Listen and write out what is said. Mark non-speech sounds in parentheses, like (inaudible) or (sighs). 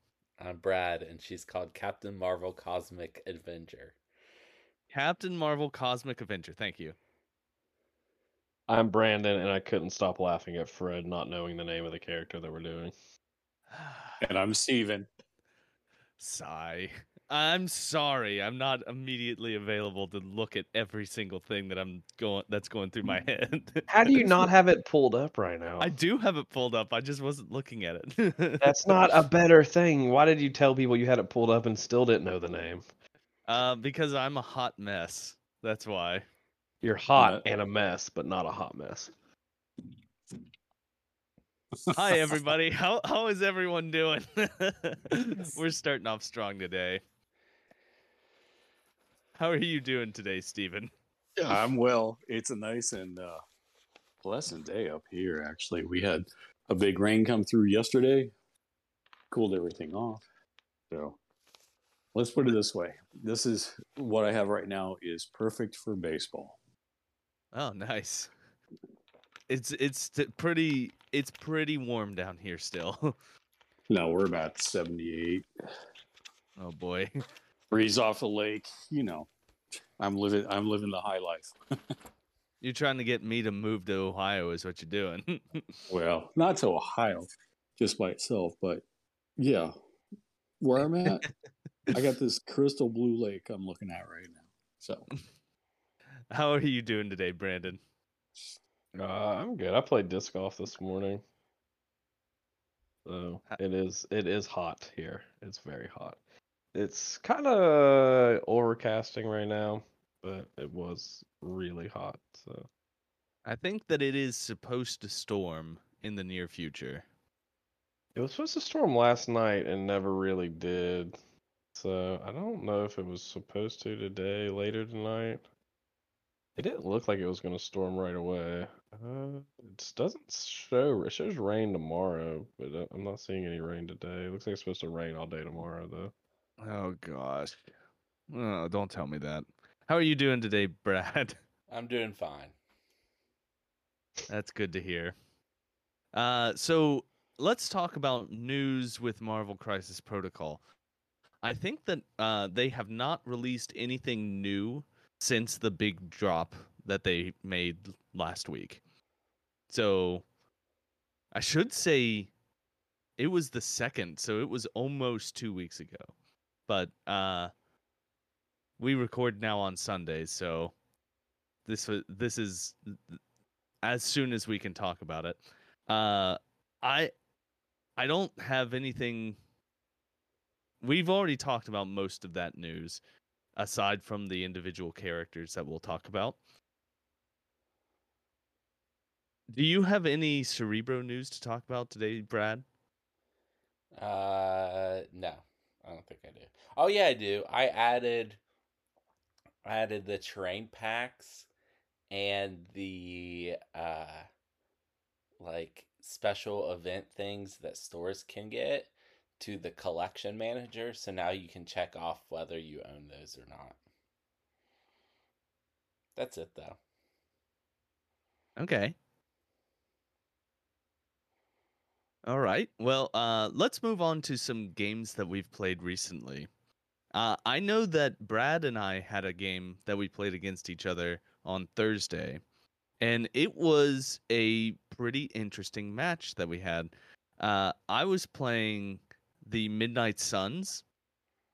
I'm Brad, and she's called Captain Marvel Cosmic Avenger. Captain Marvel Cosmic Avenger. Thank you. I'm Brandon, and I couldn't stop laughing at Fred not knowing the name of the character that we're doing. (sighs) And I'm Steven. Sigh. I'm sorry. I'm not immediately available to look at every single thing that I'm going that's going through my head. How do you (laughs) not have it pulled up right now? I do have it pulled up. I just wasn't looking at it. That's (laughs) not a better thing. Why did you tell people you had it pulled up and still didn't know the name? uh because I'm a hot mess. That's why. You're hot and a mess, but not a hot mess. Hi everybody. How how is everyone doing? (laughs) We're starting off strong today. How are you doing today, Stephen? Yeah, I'm well. It's a nice and uh, pleasant day up here. Actually, we had a big rain come through yesterday, cooled everything off. So let's put it this way: this is what I have right now is perfect for baseball. Oh, nice. It's it's pretty it's pretty warm down here still. (laughs) no, we're about 78 oh boy. breeze off the lake. You know, I'm living I'm living the high life. (laughs) You're trying to get me to move to Ohio is what you're doing. (laughs) Well, not to Ohio, just by itself, but yeah, where I'm at, I got this crystal blue lake I'm looking at right now. So How are you doing today, Brandon? Uh, I'm good. I played disc golf this morning. So it is it is hot here. It's very hot. It's kind of overcasting right now, but it was really hot. So I think that it is supposed to storm in the near future. It was supposed to storm last night and never really did. So I don't know if it was supposed to today, later tonight. It didn't look like it was going to storm right away. Uh, it doesn't show. It shows rain tomorrow, but uh, I'm not seeing any rain today. It looks like it's supposed to rain all day tomorrow, though. Oh gosh. Oh, don't tell me that. How are you doing today, Brad? (laughs) I'm doing fine. That's good to hear. Uh, so let's talk about news with Marvel Crisis Protocol. I think that uh, they have not released anything new since the big drop that they made last week. So I should say it was the second, so it was almost two weeks ago. But uh, we record now on Sundays, so this this is as soon as we can talk about it. Uh, I I don't have anything. We've already talked about most of that news, aside from the individual characters that we'll talk about. Do you have any Cerebro news to talk about today, Brad? Uh, no, I don't think I do. Oh yeah, I do. I added, I added the terrain packs and the uh, like special event things that stores can get to the collection manager. So now you can check off whether you own those or not. That's it though. Okay. All right. Well, uh, let's move on to some games that we've played recently. Uh, I know that Brad and I had a game that we played against each other on Thursday, and it was a pretty interesting match that we had. Uh, I was playing the Midnight Suns,